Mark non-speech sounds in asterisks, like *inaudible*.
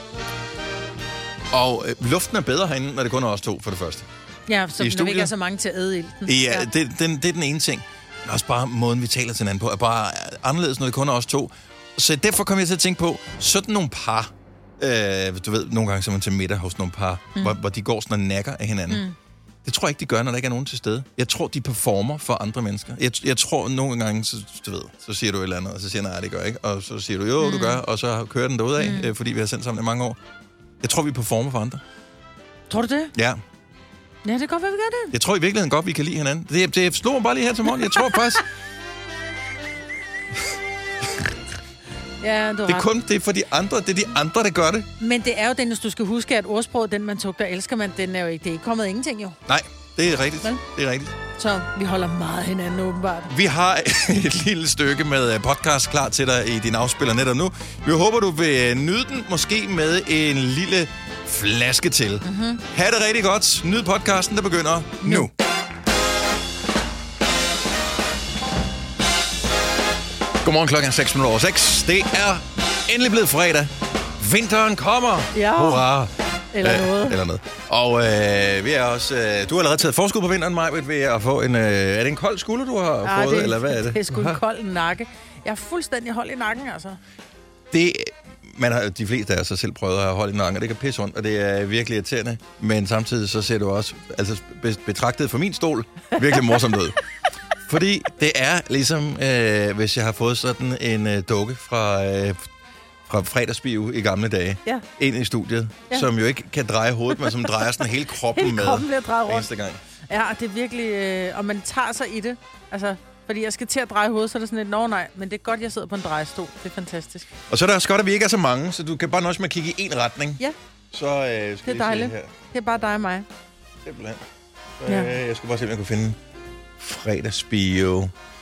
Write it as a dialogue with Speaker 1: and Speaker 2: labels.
Speaker 1: Og øh, luften er bedre herinde, når det kun er os to, for det første.
Speaker 2: Ja, så
Speaker 1: I
Speaker 2: der ikke er
Speaker 1: studiet?
Speaker 2: så mange til at æde ilten.
Speaker 1: Ja, det, den, det er den ene ting. Men også bare måden, vi taler til hinanden på, er bare anderledes, når det kun er os to. Så derfor kom jeg til at tænke på, sådan nogle par, øh, du ved, nogle gange så er man til middag hos nogle par, mm. hvor, hvor de går sådan og nakker af hinanden. Mm. Det tror jeg ikke, de gør, når der ikke er nogen til stede. Jeg tror, de performer for andre mennesker. Jeg, jeg tror nogle gange, så, du ved, så siger du et eller andet, og så siger jeg, nej, det gør jeg ikke. Og så siger du, jo, mm. du gør, og så kører den derudad, mm. øh, fordi vi har sendt sammen i mange år. Jeg tror, vi performer for andre.
Speaker 2: Tror du det?
Speaker 1: Ja,
Speaker 2: Ja, det kan godt være, vi gør det.
Speaker 1: jeg tror i virkeligheden godt, vi kan lide hinanden. Det, det slog mig bare lige her til morgen. Jeg tror faktisk,
Speaker 2: Ja, du har
Speaker 1: det er
Speaker 2: ret.
Speaker 1: kun det er for de andre. Det er de andre, der gør det.
Speaker 2: Men det er jo den, hvis du skal huske, at ordsproget, den man tog, der elsker man, den er jo ikke, det er ikke kommet af ingenting jo.
Speaker 1: Nej, det er rigtigt.
Speaker 2: Vel?
Speaker 1: Det er rigtigt.
Speaker 2: Så vi holder meget hinanden åbenbart.
Speaker 1: Vi har *laughs* et lille stykke med øh, podcast klar til dig i din afspiller netop nu. Vi håber, du vil øh, nyde den, måske med en lille flaske til. Mm-hmm. Ha' det rigtig godt. Nyd podcasten, der begynder nu. nu. Godmorgen klokken er 6 minutter over 6. Det er endelig blevet fredag. Vinteren kommer.
Speaker 2: Ja.
Speaker 1: Hurra.
Speaker 2: Eller
Speaker 1: Øh,
Speaker 2: noget.
Speaker 1: Eller noget. Og øh, vi er også, øh, du har allerede taget forskud på vinteren, Maj, ved at få en... Øh, er det en kold skulder, du har
Speaker 2: Ah,
Speaker 1: fået, eller hvad er det?
Speaker 2: Det er sgu en kold nakke. Jeg er fuldstændig hold i nakken, altså.
Speaker 1: det man har, de fleste af os har selv prøvet at holde i nakken, og det kan pisse ondt, og det er virkelig irriterende. Men samtidig så ser du også, altså be- betragtet fra min stol, virkelig morsomt
Speaker 2: *laughs*
Speaker 1: ud. Fordi det er ligesom, øh, hvis jeg har fået sådan en øh, dukke fra, øh, fra fredagsbio i gamle dage,
Speaker 2: Ja.
Speaker 1: ind i studiet, ja.
Speaker 2: Ja.
Speaker 1: som jo ikke kan dreje hovedet, men som drejer sådan hele kroppen
Speaker 2: Hele
Speaker 1: med.
Speaker 2: kroppen bliver drejet
Speaker 1: hver
Speaker 2: rundt.
Speaker 1: eneste gang.
Speaker 2: Ja, og det er virkelig... Øh, og man tager sig i det. Altså, fordi jeg skal til at dreje hovedet, så er det sådan lidt, nå nej, men det er godt, jeg sidder på en drejestol. Det er fantastisk.
Speaker 1: Og så er det også godt, at vi ikke er så mange, så du kan bare nøjes med at kigge i én retning.
Speaker 2: Ja,
Speaker 1: Så øh, skal det
Speaker 2: det er dejligt.
Speaker 1: her.
Speaker 2: Det er bare dig og mig.
Speaker 1: Simpelthen.
Speaker 2: Ja.
Speaker 1: Ja. Øh, jeg skulle bare se, om jeg kunne finde fredagsbio.